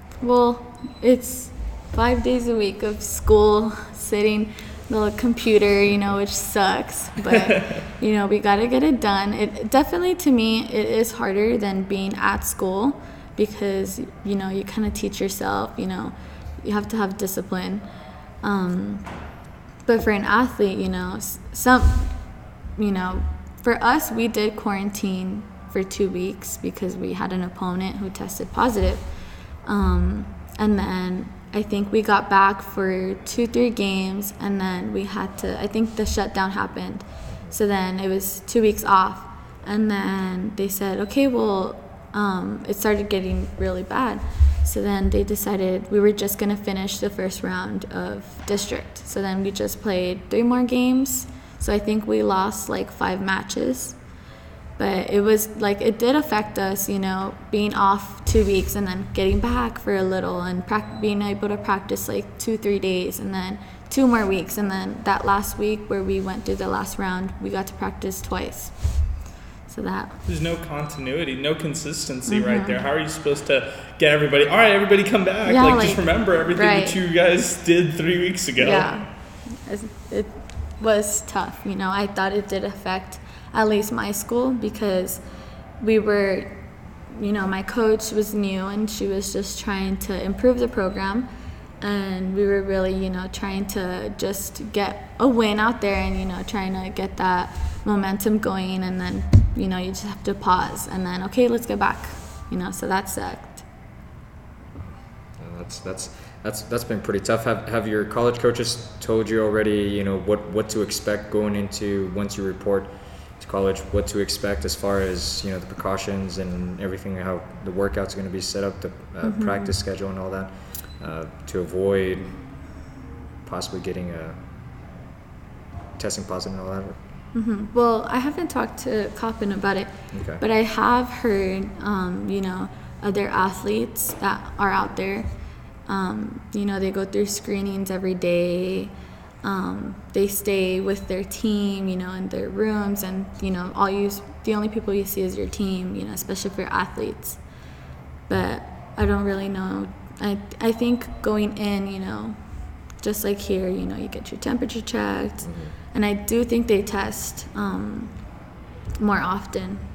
Well, it's five days a week of school, sitting the computer, you know, which sucks. But you know, we gotta get it done. It definitely, to me, it is harder than being at school because you know you kind of teach yourself. You know, you have to have discipline. Um, but for an athlete, you know, some, you know, for us, we did quarantine for two weeks because we had an opponent who tested positive. Um, and then I think we got back for two, three games, and then we had to, I think the shutdown happened. So then it was two weeks off. And then they said, okay, well, um, it started getting really bad. So then they decided we were just going to finish the first round of district. So then we just played three more games. So I think we lost like five matches. But it was like it did affect us, you know, being off two weeks and then getting back for a little and prac- being able to practice like two, three days and then two more weeks. And then that last week where we went through the last round, we got to practice twice. So that There's no continuity, no consistency right mm-hmm. there. How are you supposed to get everybody? All right, everybody, come back. Yeah, like, like- just remember everything that you guys did three weeks ago. Yeah, it was tough. You know, I thought it did affect at least my school because we were, you know, my coach was new and she was just trying to improve the program. And we were really, you know, trying to just get a win out there and, you know, trying to get that momentum going. And then, you know, you just have to pause and then, okay, let's get back. You know, so that sucked. That's that's that's that's been pretty tough. Have have your college coaches told you already? You know what what to expect going into once you report college. What to expect as far as you know the precautions and everything. How the workouts are going to be set up, the uh, practice schedule, and all that uh, to avoid possibly getting a testing positive and all that. hmm Well, I haven't talked to Coppin about it, Okay. but I have heard, um, you know, other athletes that are out there. Um, you know, they go through screenings every day. Um, they stay with their team, you know, in their rooms, and you know, all you the only people you see is your team, you know, especially for athletes. But I don't really know. I I think going in, you know, just like here, you know, you get your temperature checked, and I do think they test um, more often.